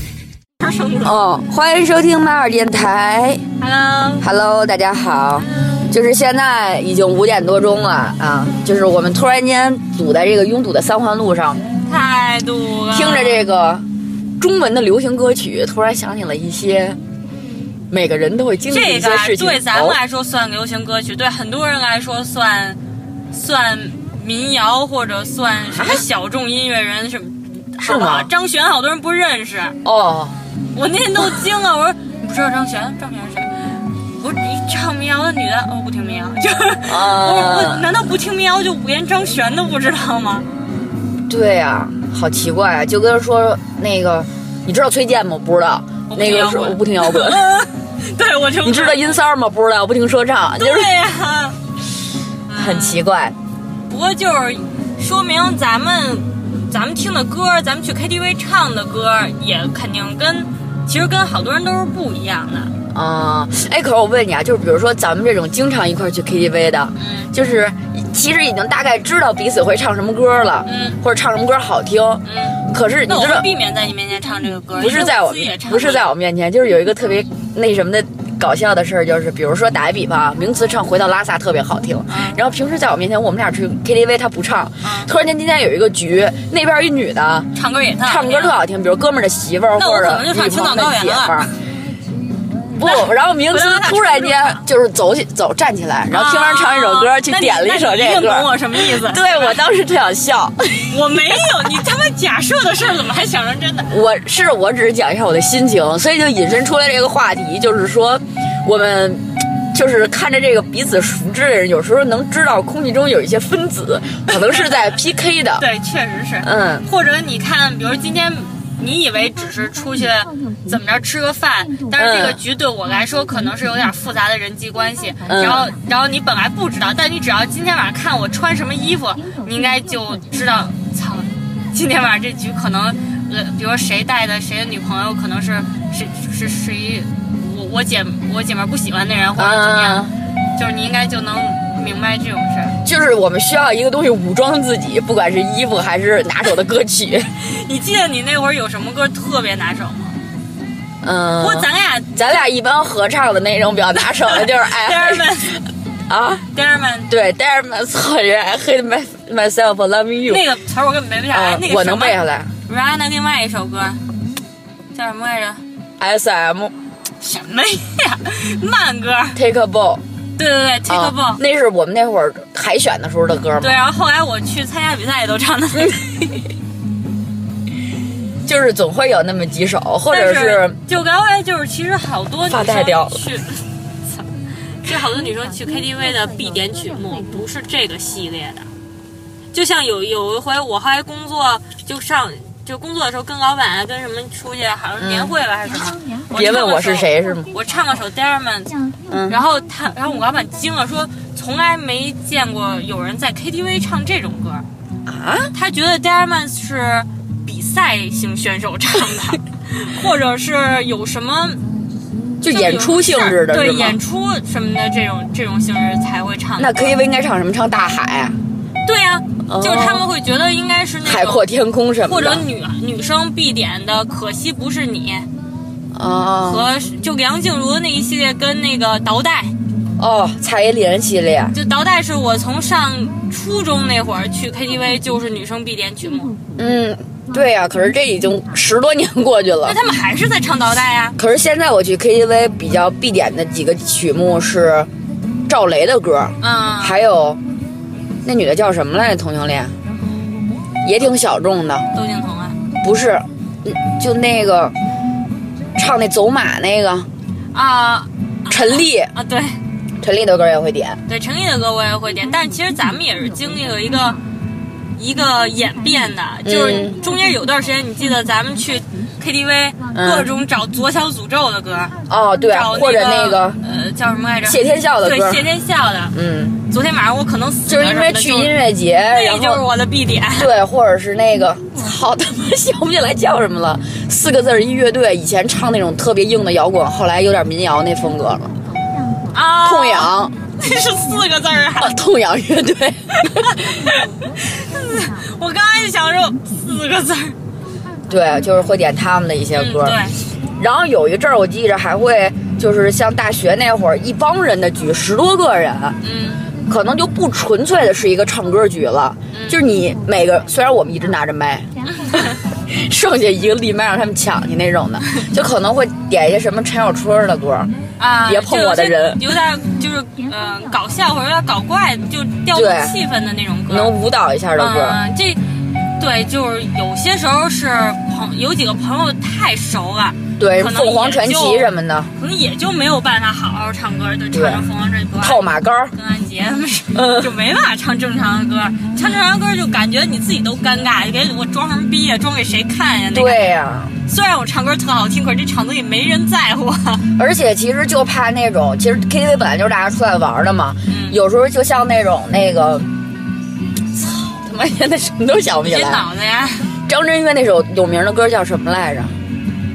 蹭蹭。哦，欢迎收听马尔电台。 Hello， Hello，大家好，就是现在已经五点多钟了啊，就是我们突然间堵在这个拥堵的三环路上，太堵了。听着这个中文的流行歌曲，突然想起了一些每个人都会经历的这一些个，事情。对咱们哦来说算流行歌曲，对很多人来说算算民谣或者算什么小众音乐人什么。啊是好不好吗张悬好多人不认识，哦，我那天都惊了。我说你不知道张悬？张悬是谁？我说你唱民谣的女的，哦，不听民谣， 就是、啊我说我难道不听民谣就连张悬都不知道吗？对呀、好奇怪啊，就跟说那个，你知道崔健吗？不知道。我不那听个摇是滚我不听摇 滚，对，我就你知道音三儿吗？不知道，我不听说唱，就是对呀、很奇怪。不过就是说明咱们咱们听的歌，咱们去 KTV 唱的歌，也肯定跟其实跟好多人都是不一样的。啊、哎，可是我问你啊，就是比如说咱们这种经常一块儿去 KTV 的，嗯就是其实已经大概知道彼此会唱什么歌了，嗯或者唱什么歌好听，嗯，可是你那我知会道避免在你面前唱这个歌，不是在因为我我自己也唱，不是在我面前，就是有一个特别那什么的搞笑的事儿，就是比如说打个比方啊，名词唱《回到拉萨》特别好听，嗯然后平时在我面前我们俩去 KTV 他不唱，突然间今天有一个局，那边一女的唱歌也特唱歌特好听，比如哥们儿的媳妇儿哎那我或者可能女朋友的就上青藏高原姐了夫 儿。不，然后明回头思咱俩突然间唱歌吧就是走起走站起来，然后听完唱一首歌，啊去点了一首那你那你这一定个懂歌。我什么意思？ 对我当时特想笑，我没有，你他妈假设的事儿怎么还想成真的？我是我只是讲一下我的心情，所以就引申出来这个话题，就是说我们。就是看着这个彼此熟知的人，有时候能知道空气中有一些分子可能是 在 PK 的。对，确实是。嗯，或者你看，比如今天你以为只是出去怎么着吃个饭，嗯但是这个局对我来说可能是有点复杂的人际关系。嗯然后，然后你本来不知道，但你只要今天晚上看我穿什么衣服，嗯你应该就知道，操，今天晚上这局可能，呃，比如谁带的谁的女朋友可能是谁是谁，我我姐我姐们不喜欢的人或者怎么样啊，，就是你应该就能明白这种事儿。就是我们需要一个东西武装自己，不管是衣服还是拿手的歌曲。你记得你那会儿有什么歌特别拿手吗？嗯，不过咱俩咱俩一般合唱的那种比较拿手的就是 爹哎儿们，啊，爹儿们，对，Dare myself, I hate my- myself for loving you。那个词儿我根本背不下来。哎啊那个，我能背下来。来。 Rihanna 另外一首歌叫什么来着？ S M 什么呀？ 慢歌。 Take a Ball，对对对，Take 啊 a ball。那是我们那会儿海选的时候的歌对，嘛，然后后来我去参加比赛也都唱的。嗯就是总会有那么几首，或者但是就刚才就是，其实好多女发生带掉了去，操就好多女生去 KTV 的必点曲目不是这个系列的。就像有有一回，我后来工作就上就工作的时候，跟老板啊跟什么出去，好像是年会吧、还是什么，我嗯别问唱了我是首谁是吗？我唱了首《Diamond》，然后他，然后我老板惊了，说从来没见过有人在 KTV 唱这种歌啊！他觉得《Diamond》是比赛型选手唱 的，或者是有什么就演出性质的对是吗演？出什么的这种这种性质才会唱那的。 KTV 应该唱什么？唱大海啊、对呀、哦就是他们会觉得应该是那种海阔天空什么或的者。女女生必点的，可惜不是你哦和就梁静茹那一系列跟那个倒带。哦，蔡依林系列。就倒带是我从上初中那会儿去 KTV 就是女生必点曲目，嗯，对呀、可是这已经十多年过去了那。他们还是在唱倒带啊呀、可是现在我去 KTV 比较必点的几个曲目是赵雷的歌，嗯，还有那女的叫什么来着？同性恋，也挺小众的，窦靖童啊，不是？嗯就那个唱那走马那个啊陈粒，啊，对陈粒的歌也会点。对，陈毅的歌我也会点，但其实咱们也是经历了一嗯个一个演变的，就是中间有段时间，你记得咱们去 KTV 各种找左小诅咒的歌，哦，嗯对，找或者那那个，呃叫什么来着？谢天笑的歌对，谢天笑的。嗯，昨天晚上我可能死就了是因什么为的去就音乐节，然那就是后我的必点。对，或者是那个，操他妈想不起来叫什么了，四个字儿一乐队，以前唱那种特别硬的摇滚，后来有点民谣那风格了，啊，痛，痒，这 是四个字儿啊！啊痛痒乐队， 我刚开始想说四个字儿，对，就是会点他们的一些嗯，歌，对，然后有一阵儿，我记着还会就是像大学那会儿，一帮人的局，十多个人，嗯，可能就不纯粹的是一个唱歌局了。就是你每个，虽然我们一直拿着麦， 剩下一个立麦让他们抢去那种 的，就可能会点一些什么陈小春的歌，啊，别碰就有我的些人有点就是嗯、呃搞笑或者有点搞怪，就调动对气氛的那种歌，能舞蹈一下的嗯、歌。这对，就是有些时候是朋有几个朋友太熟了，对，嗯可能凤凰传也奇就什么的，可能也就没有办法好好唱歌，就唱着凤凰这歌。套马杆儿。邓安杰他们是嗯就没办法唱正常的歌，唱正常的歌就感觉你自己都尴尬，给我装什么逼呀、装给谁看呀、那个，对呀、虽然我唱歌特好听，可是这场子也没人在乎。啊而且其实就怕那种，其实 KTV 本来就是大家出来玩的嘛，嗯有时候就像那种那个，操他妈现在什么都想不起这来。脑子呀，张震岳那首有名的歌叫什么来着？